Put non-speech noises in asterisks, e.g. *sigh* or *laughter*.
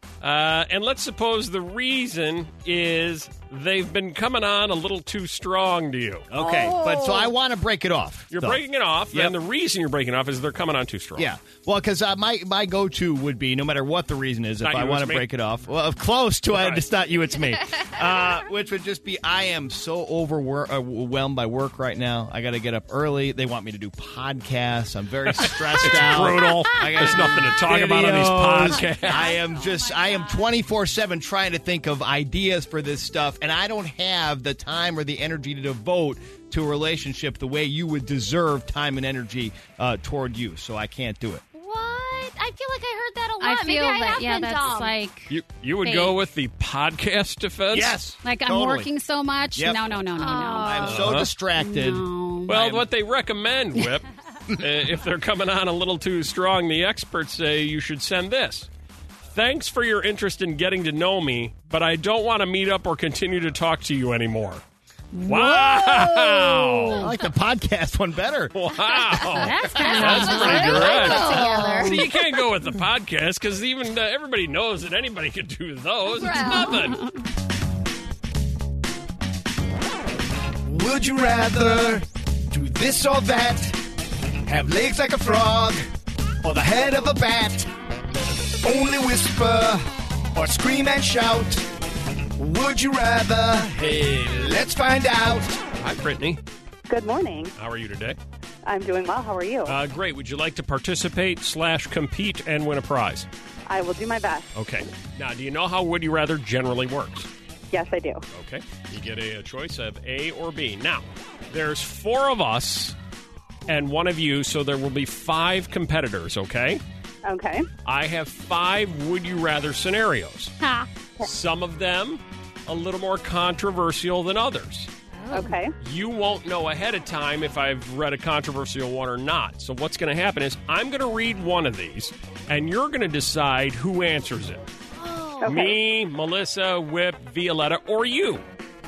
Uh, and let's suppose the reason is they've been coming on a little too strong to you. Okay. But so I want to break it off. You're though. breaking it off, Oh, Yep. and the reason you're breaking it off is they're coming on too strong. Yeah. Well, because uh, my my go to would be no matter what the reason is, if Not I you, want to it's me. break it off. Well, of close to I Right. it's not you, it's *laughs* me. uh, which would just be I am so overwhel- overwhelmed by work right now. I got to get up early. They want me to do podcasts. I'm *laughs* very stressed out. *laughs* brutal. There's nothing to talk about on these Videos. podcasts. I am just, I am 24 7 trying to think of ideas for this stuff, and I don't have the time or the energy to devote to a relationship the way you would deserve time and energy uh, toward you, so I can't do it. What? I feel like I heard that a lot. I feel Maybe I that have yeah, been that's dumb. like You you would Fake. go with the podcast defense? like I'm Totally. working so much. Yep. No, no, no, no, no. Uh-huh. I'm so distracted. No. Um, Well, I'm- what they recommend, Whip, Uh, if they're coming on a little too strong, the experts say you should send this. Thanks for your interest in getting to know me, but I don't want to meet up or continue to talk to you anymore. I Wow! like the podcast one better. Wow! That's kind of That's pretty good. together. See, you can't go with the podcast because even uh, everybody knows that anybody could do those. It's Right. nothing. Would you rather do this or that? Have legs like a frog or the head of a bat? Only whisper or scream and shout. Would you rather? Hey, let's find out. Hi, Brittany. Good morning. How are you today? I'm doing well. How are you? Uh, great. Would you like to participate slash compete and win a prize? I will do my best. Okay. Now, do you know how would you rather generally works? Yes, I do. Okay. You get a, a choice of A or B. Now, there's four of us and one of you, so there will be five competitors, okay? Okay. I have five would you rather scenarios. Ha. Some of them a little more controversial than others. Okay. You won't know ahead of time if I've read a controversial one or not. So, what's going to happen is I'm going to read one of these, and you're going to decide who answers it. Okay. Me, Melissa, Whip, Violetta, or you.